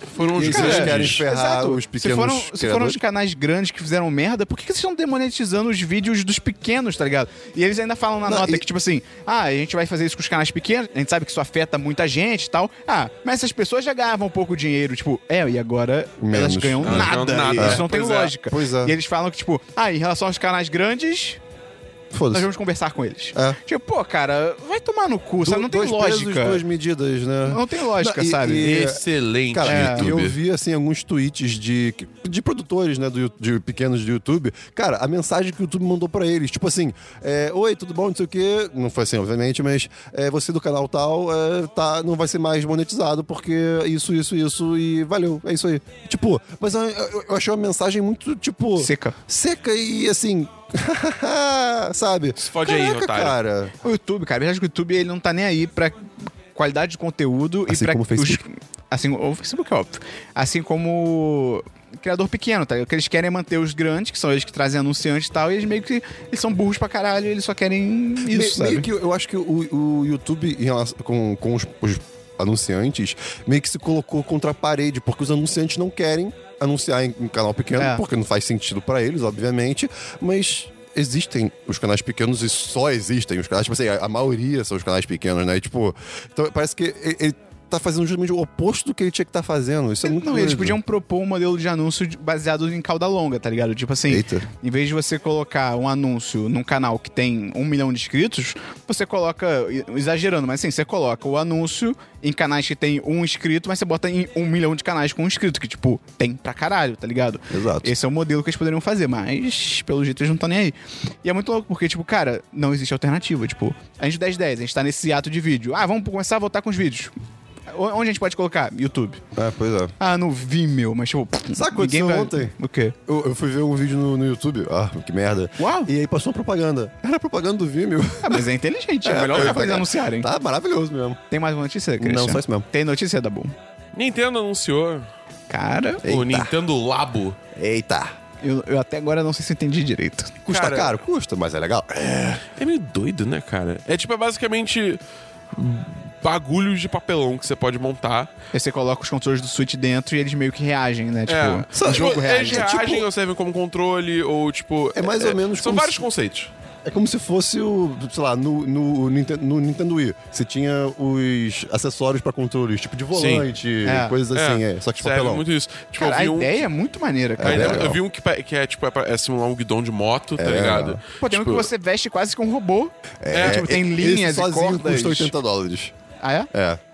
Foram os E vocês grandes. querem ferrar os É, se pequenos foram, se foram criadores? os canais grandes que fizeram merda, por que, que vocês estão demonetizando os vídeos dos pequenos, tá ligado? E eles ainda falam na Não, nota e- que, tipo assim, ah, a gente vai fazer isso com os canais pequenos, a gente sabe que isso afeta muita gente e tal. Ah, mas essas pessoas já ganhavam pouco dinheiro, tipo, é, e agora elas Menos. Ah, ganham Elas nada. ganham nada. Isso não tem Pois é. lógica. Pois é. E eles falam que, tipo, ah, em relação aos canais grandes. nós Foda-se. vamos conversar com eles. É. Tipo, pô, cara, vai tomar no cu, sabe? Não tem dois lógica. Pesos, duas medidas, né? Não tem lógica, Não, e- sabe? e- Excelente É. Cara, YouTube. eu vi assim alguns tweets de, de produtores, né, do, Yu- de pequenos do YouTube. Cara, a mensagem que o YouTube mandou pra eles, tipo assim, é, oi, tudo bom, não sei o quê. Não foi assim, obviamente, mas é, você do canal tal é, tá, não vai ser mais monetizado porque isso, isso, isso e valeu, é isso aí. Tipo, mas eu, eu- eu achei uma mensagem muito tipo Seca. seca e assim, sabe? Se fode aí, otário. cara. O YouTube, cara, a verdade é que o YouTube ele não tá nem aí pra qualidade de conteúdo Assim e pra como o Facebook. assim, o Facebook é óbvio. Assim como o criador pequeno, tá? ligado? Que eles querem manter os grandes, que são eles que trazem anunciantes e tal, e eles meio que eles são burros pra caralho, eles só querem Me- isso, meio sabe? que eu- eu acho que o, o YouTube, em relação, com, com os, os anunciantes, meio que se colocou contra a parede, porque os anunciantes não querem anunciar em, em canal pequeno, É. porque não faz sentido pra eles, obviamente, mas. Existem os canais pequenos e só existem os canais, tipo assim, a, a maioria são os canais pequenos, né? E, tipo, então parece que ele, ele tá fazendo justamente o oposto do que ele tinha que estar fazendo. Isso é muito Não, eles doido. podiam propor um modelo de anúncio de- baseado em cauda longa, tá ligado? Tipo assim, Eita. em vez de você colocar um anúncio num canal que tem um milhão de inscritos, você coloca, exagerando, mas assim, você coloca o anúncio em canais que tem um inscrito, mas você bota em um milhão de canais com um inscrito, que tipo, tem pra caralho, tá ligado? Exato. Esse é o modelo que eles poderiam fazer, mas pelo jeito eles não estão nem aí. E é muito louco, porque, tipo, cara, não existe alternativa. Tipo, a gente 10-10, a gente tá nesse ato de vídeo. Ah, vamos começar a voltar com os vídeos. O- Onde a gente pode colocar? YouTube. É, pois é. Ah, não vi, meu, mas tipo. Sabe o que ninguém aconteceu ontem? O quê? Eu, eu fui ver um vídeo no, no YouTube. Ah, que merda. Uau. E aí passou uma propaganda. Era propaganda do Vimeo. Ah, mas é inteligente. É, melhor foi, pra eles cara. anunciarem. Tá maravilhoso mesmo. Tem mais uma notícia, Christian? Não, só isso mesmo. Tem notícia da Boom. Nintendo anunciou Cara, o Eita. Nintendo Labo. Eita. eu, eu até agora não sei se eu entendi direito. Custa Cara- caro? Custa, mas é legal. É meio doido, né, cara? É tipo, é basicamente bagulhos de papelão que você pode montar. Aí você coloca os controles do Switch dentro e eles meio que reagem, né? Tipo, é. o jogo tipo, reage. eles reagem tipo- ou servem como controle, ou tipo. É mais ou menos São como vários se- conceitos. É como se fosse o, sei lá, no, no, Ninten- no Nintendo Wii. Você tinha os acessórios pra controles, tipo de volante, É. coisas assim, é. só que de serve papelão. muito isso. Tipo, Cara, a eu vi um. ideia é muito maneira, a cara. ideia- legal. É eu vi um que, pa- que é tipo, é, pra- é simular um guidão de moto, tá ligado? Pô, tem um que Tipo, você veste quase que um robô. É, tipo, tem Esse linhas e sozinho cordas. custa 80 dólares. Ah, é? É.